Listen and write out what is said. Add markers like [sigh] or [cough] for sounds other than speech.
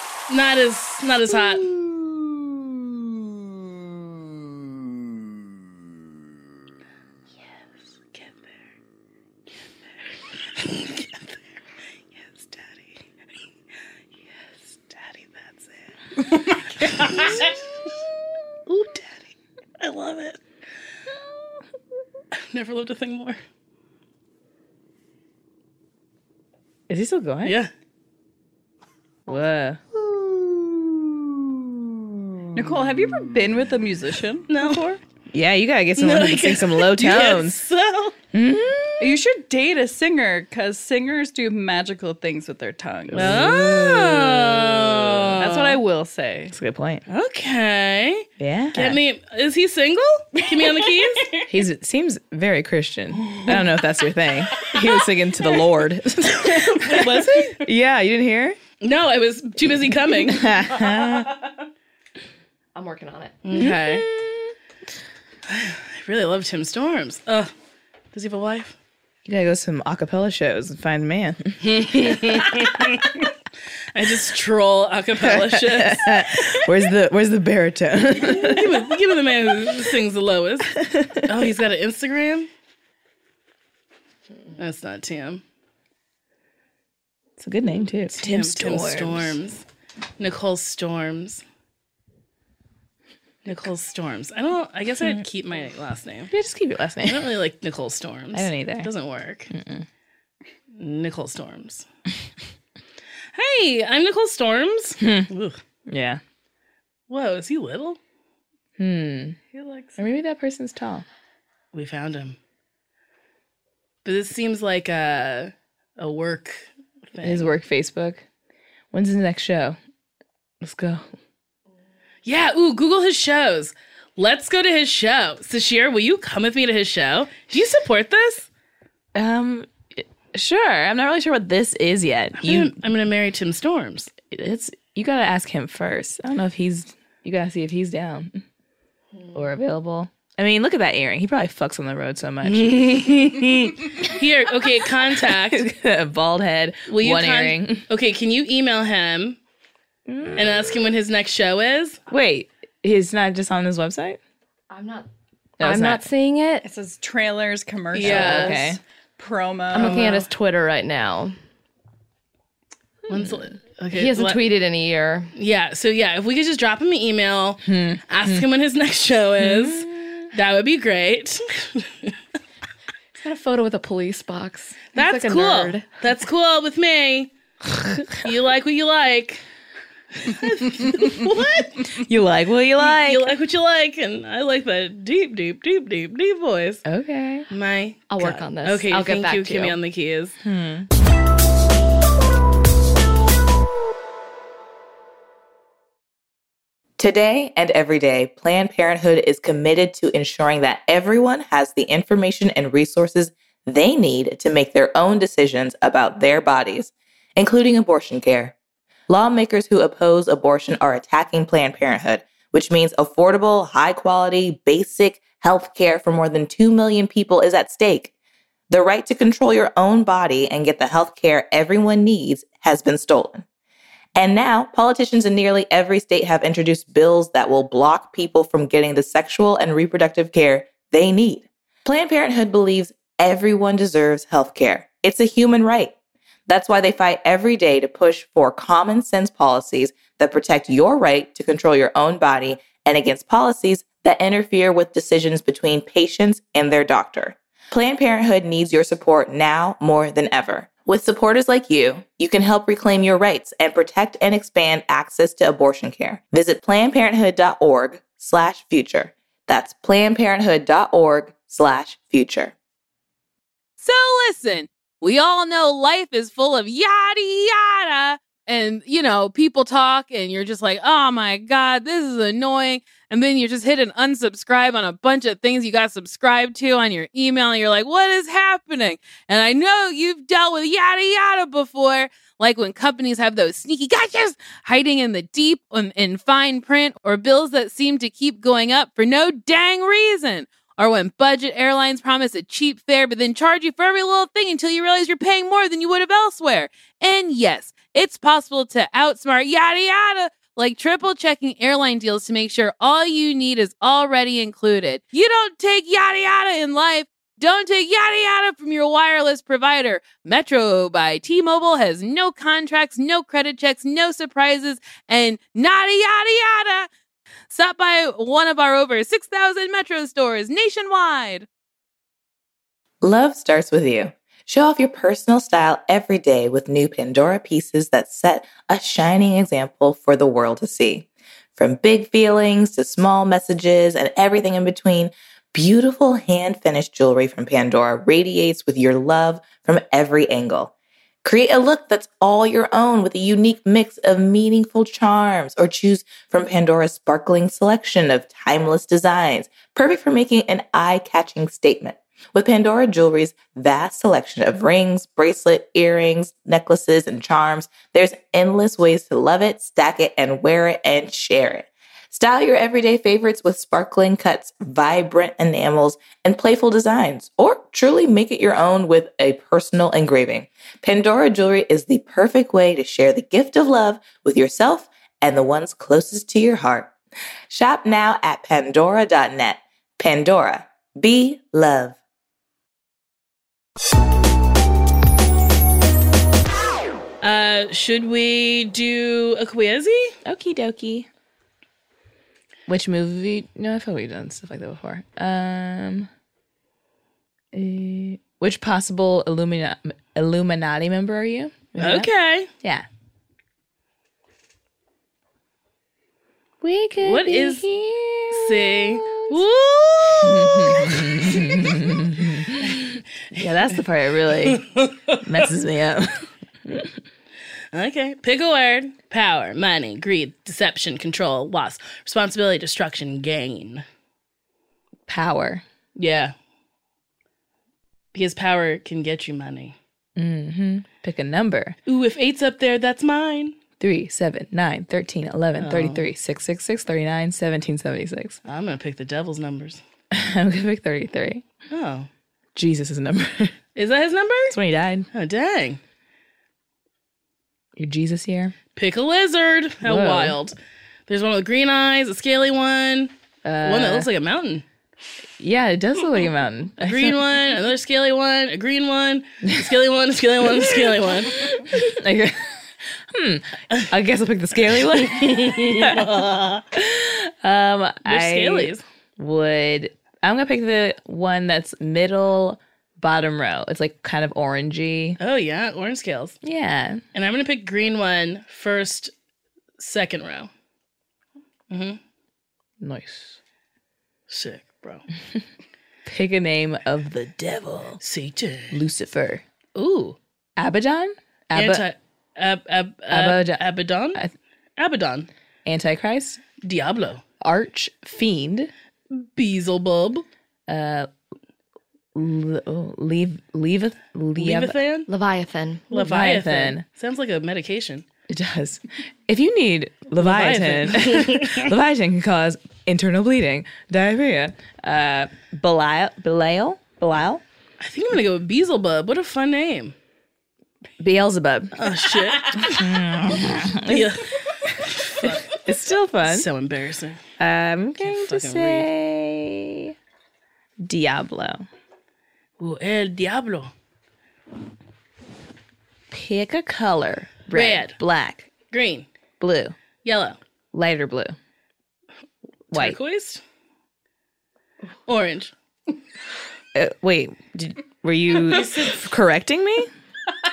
Not as not as hot. Daddy, that's it. Oh my Ooh, Daddy. I love it. I've never loved a thing more. Is he still going? Yeah. Whoa. Nicole, have you ever been with a musician? No. Before? [laughs] Yeah, you gotta get someone who can sing some low tones. so. You should date a singer because singers do magical things with their tongues. Oh. That's what I will say. That's a good point. Okay. Yeah. Get me. Is he single? Give me on the keys. He's seems very Christian. I don't know if that's your thing. [laughs] He was singing to the Lord. [laughs] Was he? yeah, you didn't hear? [laughs] No, I was too busy coming. [laughs] I'm working on it. Okay. I really love Tim Storms. Ugh. Does he have a wife? You gotta go to some acapella shows and find a man. I just troll [laughs] acapella shit. Where's the Where's the baritone? give, me, give me the man who sings the lowest. Oh, he's got an Instagram? That's not Tim. it's a good name too. Tim, Storms. Storms. Nicole Storms. Nicole Storms. I don't. I guess I'd keep my last name. Yeah, just keep your last I name. don't really like Nicole Storms. I don't either. It doesn't work. Nicole Storms. [laughs] hey, I'm Nicole Storms. Hmm. Ugh. [laughs] Yeah. Whoa, is he little? Hmm. He looks. Or maybe that person's tall. We found him. But this seems like a a work thing. His work Facebook. When's his next show? Let's go. Yeah, ooh, Google his shows. Let's go to his show. Sashir, will you come with me to his show? Do you support this? Um, sure. I'm not really sure what this is yet. You, You, I'm, I'm gonna marry Tim Storms. it's you gotta ask him first. I don't know if he's. You gotta see if he's down or available. I mean, look at that earring. He probably fucks on the road so much. [laughs] Here, okay, contact. Bald head, Will you one con- earring. [laughs] Okay, can you email him and ask him when his next show is? Wait, he's not just on his website. I'm not. No, it's I'm not, seeing It it. says trailers, commercials, Yeah. Okay. promo. I'm looking at his Twitter right now. Hmm. When's the- okay, He hasn't let- tweeted in a year. Yeah, so yeah, if we could just drop him an email, Hmm. ask him when his next show is, that would be great. [laughs] He's got a photo with a police box. He's That's like a cool. nerd. That's cool [laughs] with me. you like what you like. what? You like what you like. You like what you like, and I like that deep, deep, deep, deep, deep voice. Oh. Okay. My, I'll work God. on this. Okay, I'll get thank back you, to you. Kimmy on the keys. Today and every day, Planned Parenthood is committed to ensuring that everyone has the information and resources they need to make their own decisions about their bodies, including abortion care. Lawmakers who oppose abortion are attacking Planned Parenthood, which means affordable, high quality, basic health care for more than 2 million people is at stake. The right to control your own body and get the health care everyone needs has been stolen. And now, politicians in nearly every state have introduced bills that will block people from getting the sexual and reproductive care they need. Planned Parenthood believes everyone deserves health care, it's a human right. That's why they fight every day to push for common sense policies that protect your right to control your own body and against policies that interfere with decisions between patients and their doctor. Planned Parenthood needs your support now more than ever. With supporters like you, you can help reclaim your rights and protect and expand access to abortion care. Visit PlannedParenthood.org slash future. That's PlannedParenthood.org slash future. So listen, we all know life is full of yada yada. And, you know, people talk and you're just like, oh my God, this is annoying. And then you just hit an unsubscribe on a bunch of things you got subscribed to on your email. And you're like, what is happening? And I know you've dealt with yada yada before, like when companies have those sneaky gotchas hiding in the deep and in fine print or bills that seem to keep going up for no dang reason or when budget airlines promise a cheap fare but then charge you for every little thing until you realize you're paying more than you would have elsewhere. And yes, it's possible to outsmart yada yada. Like triple checking airline deals to make sure all you need is already included. You don't take yada yada in life. Don't take yada yada from your wireless provider. Metro by T Mobile has no contracts, no credit checks, no surprises, and nada yada yada. Stop by one of our over 6,000 Metro stores nationwide. Love starts with you. Show off your personal style every day with new Pandora pieces that set a shining example for the world to see. From big feelings to small messages and everything in between, Beautiful hand finished jewelry from Pandora radiates with your love from every angle. Create a look that's all your own with a unique mix of meaningful charms, or choose from Pandora's sparkling selection of timeless designs, perfect for making an eye catching statement. With Pandora Jewelry's vast selection of rings, bracelet, earrings, necklaces, and charms, there's endless ways to love it, stack it, and wear it and share it. Style your everyday favorites with sparkling cuts, vibrant enamels, and playful designs, or truly make it your own with a personal engraving. Pandora Jewelry is the perfect way to share the gift of love with yourself and the ones closest to your heart. Shop now at pandora.net. Pandora, be love. Uh, should we do a quizy? Okie dokie. Which movie? No, I feel we've done stuff like that before. Um, eh, which possible Illumina- Illuminati member are you? Okay. Yeah. We could What be is- here. See. Woo! Yeah, that's the part that really messes me up. okay. Pick a word. Power, money, greed, deception, control, loss, responsibility, destruction, gain. Power. Yeah. Because power can get you money. hmm Pick a number. Ooh, if eight's up there, that's mine. 3, 7, 9, 13, 11, 33, 6, 6, 6, 39, 17, 76. I'm gonna pick the devil's numbers. [laughs] I'm going to pick 33. Oh. Jesus is a number. [laughs] That's Is that his number? when he died. Oh dang. Your Jesus year. Pick a lizard. How Whoa. wild. There's one with green eyes, a scaly one, one Uh, that looks like a mountain. Yeah, it does look like a mountain. A green one, another scaly one, a green one, a scaly one, a scaly one, a [laughs] scaly one. Like, hmm. I guess I'll pick the scaly one. um, They're I scalies. would. I'm gonna pick the one that's middle bottom row. It's like kind of orangey. Oh yeah, orange scales. Yeah. And I'm gonna pick green one first, second row. Nice. Sick, bro. Pick a name of the devil. Satan. Lucifer. Ooh. Abaddon. Abba- Anti ab, ab, ab, Abada- Abaddon? I th- Abaddon. Antichrist. Diablo. Arch fiend. Beelzebub. Uh. Le- oh, leave. Leave. Leave. Leviathan. Leviathan. Leviathan. Sounds like a medication. It does. If you need Leviathan, [laughs] [laughs] Leviathan, can cause internal bleeding, diarrhea, uh, Belial, Belial, Belial, I think I'm gonna go with Beelzebub. What a fun name. Beelzebub. [laughs] Oh shit. [laughs] yeah. It's still fun. So embarrassing. I'm going to fucking read. say Diablo. Ooh, El Diablo. Pick a color: Red. black, Green. blue, Yellow. lighter blue, white. Turquoise. Orange. Uh, wait, did, were you correcting me?